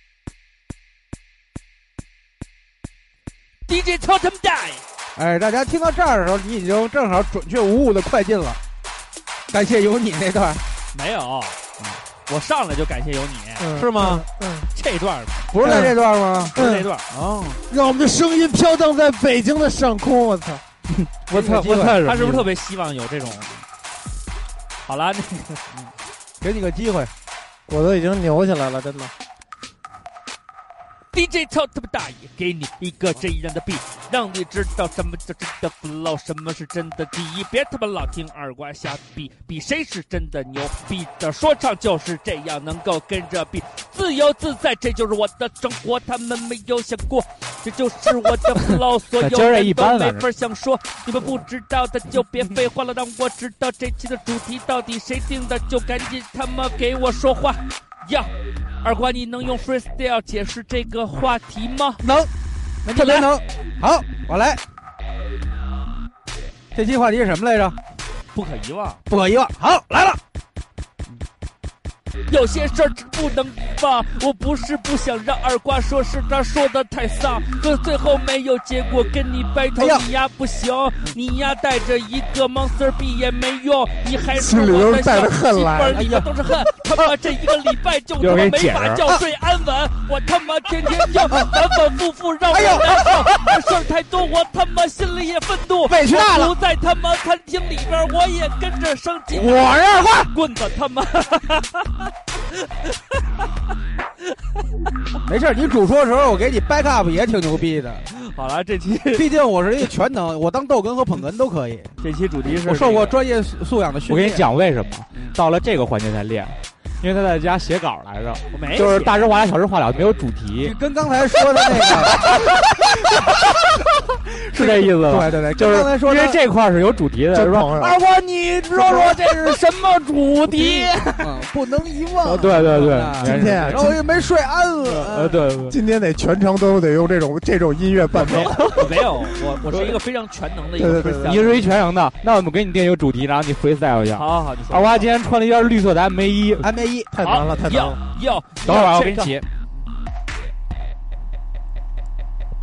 DJ 超他们大爷，哎，大家听到这儿的时候，你已经正好准确无误的快进了。感谢有你那段，没有，嗯我上来就感谢有你，嗯， 是吗？嗯，这段儿不是在嗯这段吗？不是这段儿，哦，让我们的声音飘荡在北京的上空。我操！我操，这个我机会操，他是不是特别希望有这种？好了，那个给你个机会。我都已经牛起来了，真的。 DJ 超他妈大爷，给你一个这样的币，让你知道什么叫真的不老，什么是真的第一。别他妈老听二瓜瞎比，比谁是真的牛逼的说唱就是这样，能够跟着比，自由自在，这就是我的生活。他们没有想过，这就是我的不 老，所有今儿这一人都般啊没反正法想说。你们不知道的就别废话了，让我知道这期的主题到底谁定的，就赶紧他妈给我说话呀！二瓜，你能用 freestyle 解释这个话题吗？能，那你特别来能。好，我来。这期话题是什么来着？不可遗忘。不可遗忘。好，来了。有些事儿真不能遗忘。我不是不想让二瓜说，是他说的太丧，可最后没有结果，跟你掰头哎呀你呀不行，你呀带着一个 monster B 也没用，你还是心里我都的带小着恨媳妇来儿，了哎里面呀都是恨。他妈这一个礼拜就他妈没法觉睡安稳，我他妈天天要反反复复让我哎呦难受，这事儿太多，我他妈心里也愤怒。委屈大了我不在他妈餐厅里边，我也跟着生气。我是二瓜，棍子他妈。没事儿，你主说的时候我给你 back up 也挺牛逼 的，好了，这期毕竟我是一全能，我当逗哏和捧哏都可以，这期主题是我受过专业素养的我训练。跟你，讲为什么，到了这个环节才练，因为他在家写稿来着，我没就是哎 写大事化了，小事化了，没有主题。跟刚才说的那个，是这意思吧？对对对，就是刚才说因为这块儿是有主题的，是吧？ 啊二瓜，你说说这 是什么主 题？嗯，不能遗忘。哦对对对，今天啊然后我也没睡安稳。呃，对，对今天得全程都得用这种这种音乐 伴奏。没有，我我是一个非常全能的一对个对对 freestyle 你是一全能的，那我们给你定一个主题，然后你 freestyle 一下。好好好，你说二瓜今天穿了一件绿色的 M 衣，安梅呃一，太难了，太难要了。要，等会儿啊，我这给你个起。